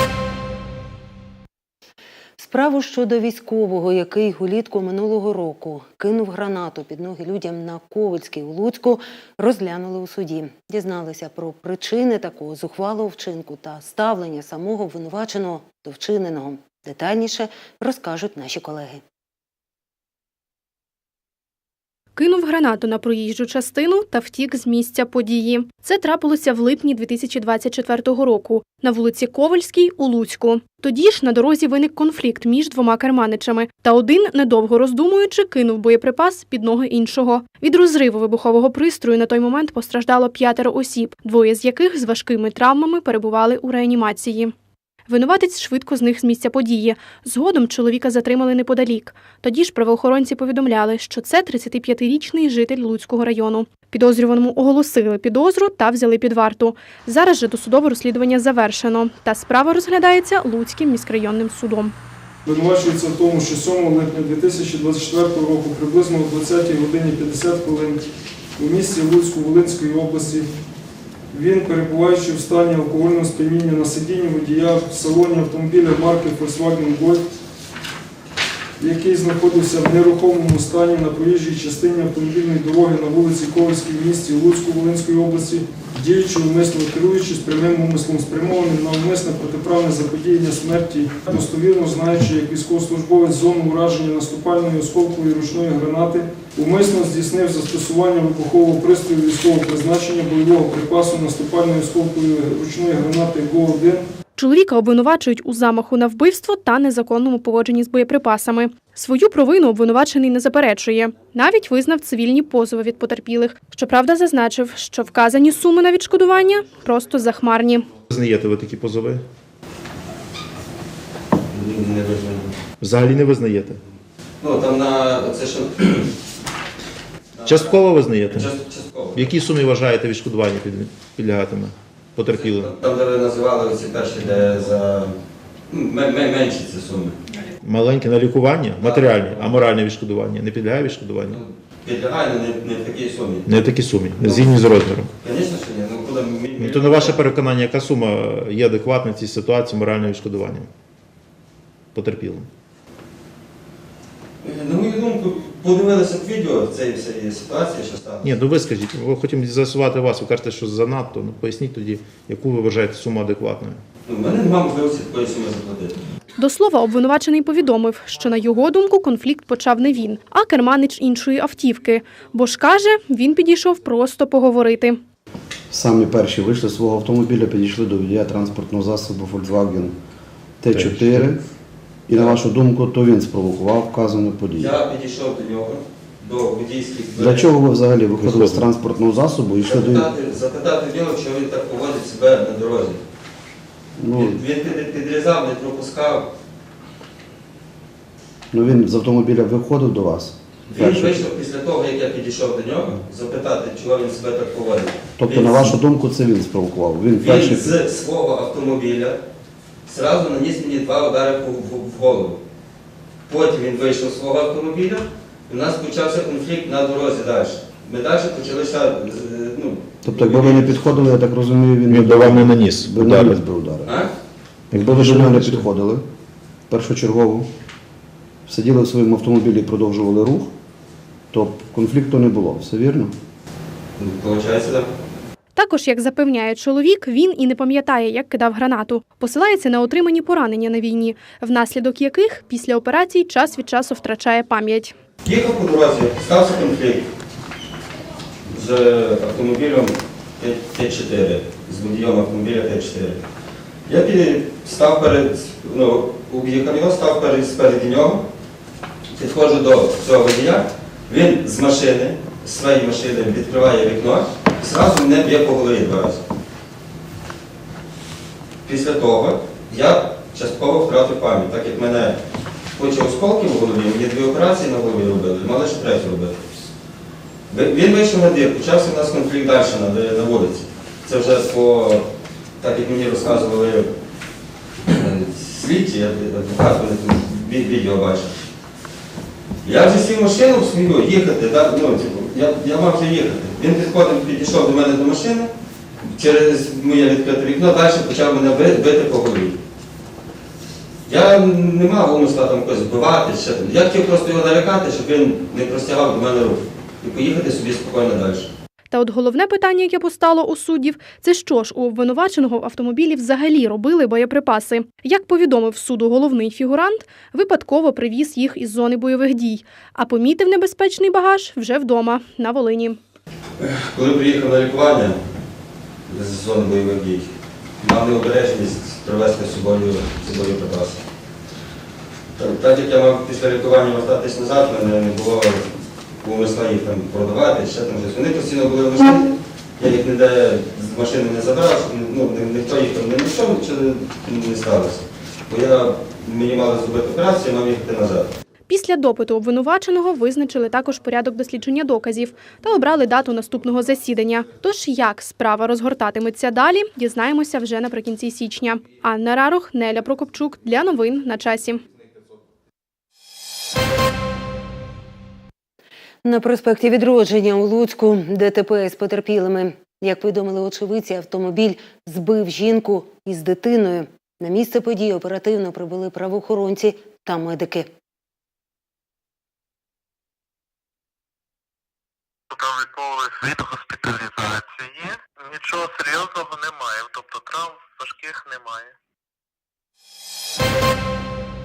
Справу щодо військового, який улітку минулого року кинув гранату під ноги людям на Ковальській у Луцьку, розглянули у суді. Дізналися про причини такого зухвалого вчинку та ставлення самого обвинуваченого до вчиненого. Детальніше розкажуть наші колеги. Кинув гранату на проїжджу частину та втік з місця події. Це трапилося в липні 2024 року на вулиці Ковальській у Луцьку. Тоді ж на дорозі виник конфлікт між двома керманичами, та один, недовго роздумуючи, кинув боєприпас під ноги іншого. Від розриву вибухового пристрою на той момент постраждало п'ятеро осіб, двоє з яких з важкими травмами перебували у реанімації. Винуватець швидко зник з місця події. Згодом чоловіка затримали неподалік. Тоді ж правоохоронці повідомляли, що це 35-річний житель Луцького району. Підозрюваному оголосили підозру та взяли під варту. Зараз же досудове розслідування завершено, та справа розглядається Луцьким міськрайонним судом. Звинувачується в тому, що 7 липня 2024 року приблизно о 20 годині 50 хвилин у місті Луцьку Волинської області він, перебуваючи в стані алкогольного сп'яніння на сидінні водія в салоні автомобіля марки Volkswagen Golf, який знаходився в нерухомому стані на проїжджій частині автомобільної дороги на вулиці Ковальській місті Луцьку Волинської області, діючи умисно керуючи з прямим умислом спрямованим на умисне протиправне заподіяння смерті, достовірно знаючи, як військовослужбовець зону ураження наступальної осколкової ручної гранати, умисно здійснив застосування вибухового пристрою військового призначення бойового припасу наступальної осколкової ручної гранати ГО-1 Чоловіка обвинувачують у замаху на вбивство та незаконному поводженні з боєприпасами. Свою провину обвинувачений не заперечує. Навіть визнав цивільні позови від потерпілих. Щоправда, зазначив, що вказані суми на відшкодування просто захмарні. Визнаєте ви такі позови? Не визнаю. Взагалі не визнаєте. Ну там на це що Частково визнаєте? Част- частково. В якій сумі вважаєте відшкодування під- підлягатиме потерпілим? Там, де ви називали оці перші, де за ну, ме- менші ці суми. Маленьке на лікування, матеріальне, а моральне відшкодування не підлягає відшкодуванню? Ну, Підлягає але не, не в такій сумі. Не в такій сумі, не згідні з розміром. Звісно, що ні. Ну Ну, то на ваше переконання, яка сума є адекватна в цій ситуації морального відшкодування потерпілим? На мою думку, подивилися б відео цієї всієї ситуації, що сталося. Ні, ну ви скажіть, ми хочемо з'ясувати вас, ви кажете, що занадто. Ну поясніть тоді, яку ви вважаєте суму адекватною. Ну, в мене немає можливості такої суми заплатити. До слова, обвинувачений повідомив, що на його думку конфлікт почав не він, а керманич іншої автівки. Бо ж каже, він підійшов просто поговорити. Самі перші вийшли з свого автомобіля, підійшли до водія транспортного засобу Volkswagen Т4. І на вашу думку, то він спровокував вказану подію. Я підійшов до нього, до водійських Для чого ви взагалі виходили з транспортного засобу і йшли до запитати, запитати в нього, чого він так поводить себе на дорозі. ну, Він, він під- підрізав, не пропускав. ну він з автомобіля виходив до вас? Він Перше. вийшов після того, як я підійшов до нього, запитати, чого він себе так поводить. Тобто, Він на з- вашу думку, це він спровокував. Він Він перший з свого автомобіля зразу наніс мені два удари в, в- в голову. Потім він вийшов з свого автомобіля, і у нас почався конфлікт на дорозі далі. Ми далі почалися. з- Ну, Тобто, якби ви не підходили, я так розумію, він, Він би вам не наніс би удари. наніс би удари. а? Якби ви до нього не підходили першочергово, сиділи в своєму автомобілі і продовжували рух, то конфлікту не було. Все вірно? Ну, Получається, так. Також, як запевняє чоловік, він і не пам'ятає, як кидав гранату. Посилається на отримані поранення на війні, внаслідок яких після операцій час від часу втрачає пам'ять. Їхав по дорозі, стався конфлікт з автомобілем Т- Т4, з водієм автомобіля Т4. Я став перед, ну, об'їхав його, став перед, спереді нього, підходжу до цього водія, він з машини, з своєї машини відкриває вікно зразу мене б'є по голові два рази. Після того я частково втратив пам'ять, так як мене хоч і осколки в голові, мені дві операції на голові робили, мали ще третю робити. Він вийшов на двір, почався у нас конфлікт далі на, на вулиці. Це вже по, так як мені розказували е, слідчі, вони там відео бачив. Я вже сів машину свою їхати, так, ну, типу, я, я мав вже їхати. Він підходив, підійшов до мене до машини, через моє відкрите вікно, далі почав мене би- бити по голові. Я не мав умисла там когось вбивати, ще. Я хотів просто його налякати, щоб він не простягав до мене руку І поїхати собі спокійно далі. Та от головне питання, яке постало у суддів, це що ж у обвинуваченого в автомобілі взагалі робили боєприпаси. Як повідомив суду головний фігурант, випадково привіз їх із зони бойових дій, а помітив небезпечний багаж вже вдома на Волині. Коли приїхав на лікування з зони бойових дій, мав необережність привезти з собою ці боєприпаси. Так як я мав після лікування вертатись назад, в мене не було умисла їх там продавати, ще там щось. Вони постійно були в машині, я їх ніде з машини не забрав, ну, ніхто їх там не знайшов, не, не сталося. Бо я, мені мали зробити операцію, мав їхати назад. Після допиту обвинуваченого визначили також порядок дослідження доказів та обрали дату наступного засідання. Тож як справа розгортатиметься далі, дізнаємося вже наприкінці січня. Анна Рарух, Неля Прокопчук для новин на часі. На проспекті Відродження у Луцьку ДТП з потерпілими. Як повідомили очевидці, автомобіль збив жінку із дитиною. На місце події оперативно прибули правоохоронці та медики. Від госпіталізації. Нічого серйозного немає, тобто травм важких немає.